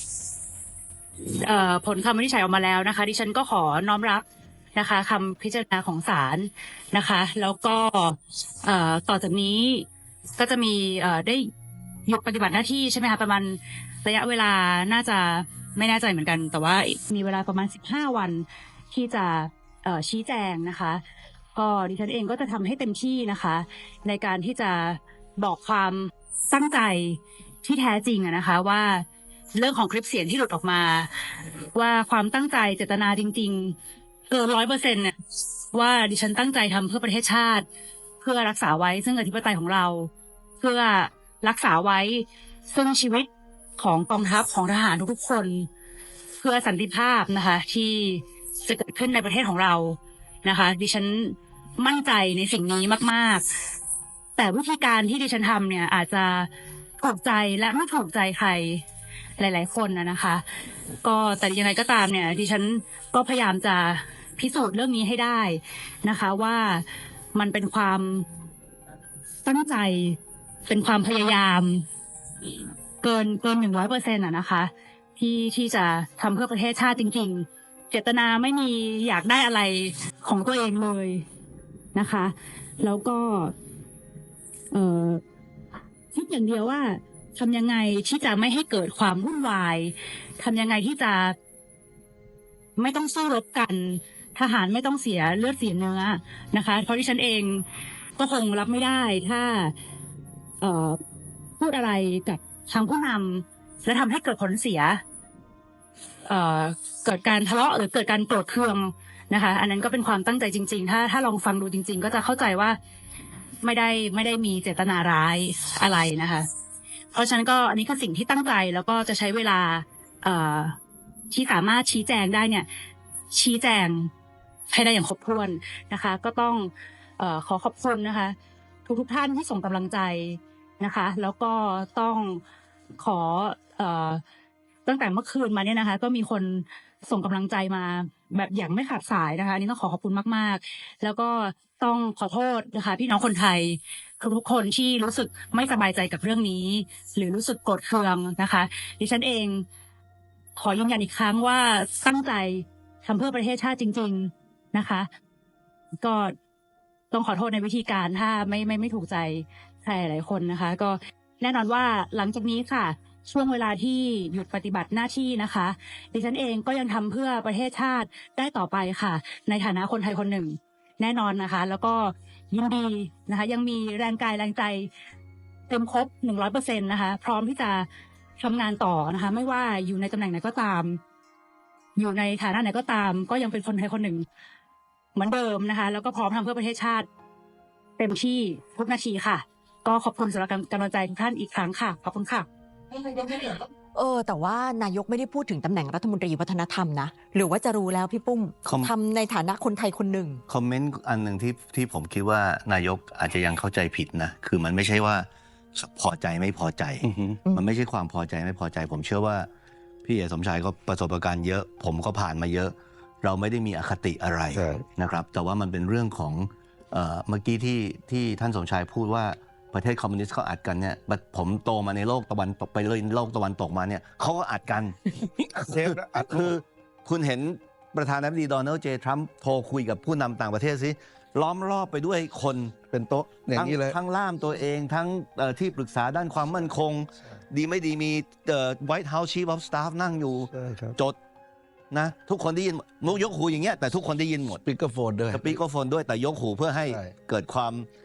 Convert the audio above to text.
เอ่อผลคำวินิจฉัยออกมาแล้วนะคะ ดิฉันก็ขอน้อมรับนะคะคำพิจารณาของศาลนะคะ แล้วก็เอ่อต่อจากนี้ ก็จะมีเอ่อได้หยุดปฏิบัติหน้าที่ใช่ไหมคะประมาณระยะเวลาน่าจะไม่แน่ใจเหมือนกัน แต่ว่ามีเวลาประมาณ 15 วันที่จะเอ่อชี้แจงนะคะ ก็ดิฉันเองก็จะทำให้เต็มที่นะคะ ในการที่จะบอกความตั้งใจที่แท้จริงอะนะคะว่าเรื่องของคลิปเสียงที่หลุดออกมา ว่าความตั้งใจเจตนาจริง ๆ เกินร้อยเปอร์เซ็นต์เนี่ยว่าดิฉันตั้งใจทำเพื่อประเทศชาติ เพื่อรักษาไว้ซึ่งอธิปไตยของเรา เพื่อรักษาไว้ ซึ่งชีวิตของกองทัพของทหารทุกๆคน เพื่อสันติภาพนะคะ ที่จะเกิดขึ้นในประเทศของเรานะคะ ดิฉันมั่นใจในสิ่งนี้มากๆ แต่วิธีการที่ดิฉันทำเนี่ย อาจจะถูกใจและไม่ถูกใจใครหลาย ๆ คนนะนะคะ ก็แต่ยังไงก็ตามเนี่ย ดิฉันก็พยายามจะพิสูจน์เรื่องนี้ให้ได้นะคะ ว่ามันเป็นความตั้งใจ เป็นความพยายาม เกินเกินหนึ่งร้อยเปอร์เซ็นต์อะนะคะ ที่ที่จะทำเพื่อประเทศชาติจริง ๆ เจตนาไม่มีอยากได้อะไรของตัวเองเลยนะคะ แล้วก็ เอ่อคิดอย่างเดียวว่าทำยังไงที่จะไม่ให้เกิดความวุ่นวายทำยังไงที่จะไม่ต้องสู้รบกัน ทหารไม่ต้องเสียเลือดเสียเนื้อนะคะ เพราะที่ฉันเองก็คงรับไม่ได้ถ้า พูดอะไรกับทางผู้นำและทำให้เกิดผลเสียเกิดการทะเลาะหรือเกิดการโกรธเคืองนะคะ อันนั้นก็เป็นความตั้งใจจริง ๆ ถ้าถ้าลองฟังดูจริง ๆ ก็จะเข้าใจว่าไม่ได้ไม่ได้มีเจตนาร้ายอะไรนะคะ เพราะฉะนั้นก็อันนี้คือสิ่งที่ตั้งใจแล้วก็จะใช้เวลาเอที่สามารถชี้แจงได้เนี่ย ชี้แจงให้ได้อย่างครบถ้วนนะคะ ก็ต้องเอขอขอบคุณนะคะ ทุกทุกท่านที่ส่งกำลังใจ นะคะ แล้วก็ต้องขอเอ่อตั้งแต่เมื่อคืนมาเนี่ยนะคะ ก็มีคนส่งกำลังใจมาแบบอย่างไม่ขาดสายนะคะนนี้ต้องขอขอบคุณมาก ๆ แล้วก็ต้องขอโทษนะคะ พี่น้องคนไทยทุกคนที่รู้สึกไม่สบายใจกับเรื่องนี้ หรือรู้สึกโกรธเคืองนะคะ ดิฉันเอง ขอยืนยันอีกครั้งว่าตั้งใจทำเพื่อประเทศชาติจริง ๆนะคะ ก็ต้องขอโทษในวิธีการถ้าไม่ไม่ไม่ถูกใจ รหลายคนนะคะ ก็แน่นอนว่าหลังจากนี้ค่ะ ช่วงเวลาที่หยุดปฏิบัติหน้าที่นะคะ ดิฉันเองก็ยังทำเพื่อประเทศชาติได้ต่อไปค่ะ ในฐานะคนไทยคนหนึ่ง แน่นอนนะคะ แล้วก็ยินดีนะคะ ยังมีแรงกายแรงใจเต็มครบหนึ่งร้อยเปอร์เซ็นตนะคะ พร้อมที่จะทำงานต่อนะคะ ไม่ว่าอยู่ในตำแหน่งไหนก็ตาม อยู่ในฐานะไหนก็ตาม ก็ยังเป็นคนไทยคนหนึ่ง เหมือนเดิมนะคะ แล้วก็พร้อมทำเพื่อประเทศชาติเต็มที่ทุกนาทีค่ะ ก็ขอบคุณสำหรับกำลังใจทุกท่านอีกครั้งค่ะ ขอบคุณค่ะ เออ แต่ว่านายกไม่ได้พูดถึงตำแหน่งรัฐมนตรีวัฒนธรรมนะ หรือว่าจะรู้แล้วพี่ปุ้มคอม ทำในฐานะคนไทยคนหนึ่ง คอมเมนต์อันหนึ่งที่ที่ผมคิดว่านายกอาจจะยังเข้าใจผิดนะ คือมันไม่ใช่ว่าพอใจไม่พอใจ อือหือ อืม มันไม่ใช่ความพอใจไม่พอใจ ผมเชื่อว่า พี่เอสมชายก็ประสบการณ์เยอะ ผมก็ผ่านมาเยอะ เราไม่ได้มีอคติอะไรใช่ นะครับ แต่ว่ามันเป็นเรื่องของเอ่อเมื่อกี้ที่ที่ท่านสมชายพูดว่า ประเทศคอมมิวนิสต์เขาอัดกันเนี่ยผมโตมาในโลกตะวันตกไปเลยโลกตะวันตกมาเนี่ยเขาก็อัดกันอัดเทปนะอัดคือคุณเห็นประธานาธิบดีโดนัลด์เจทรัมป์โทรคุยกับผู้นำต่างประเทศสิล้อมรอบไปด้วยคนเป็นโต๊ะอย่างนี้เลยทั้งทั้งล่ามตัวเองทั้งเอ่อที่ปรึกษาด้านความมั่นคง ดีไม่ดีมีไวท์เฮาส์ชีฟออฟสตาฟนั่งอยู่ใช่ครับจดนะ ทุกคนได้ยินมุกยกหูอย่างเงี้ยแต่ทุกคนได้ยินหมดปิกเกอร์โฟนด้วยสปีกเกอร์โฟนด้วยแต่ยกหูเพื่อให้ใช่เกิดความ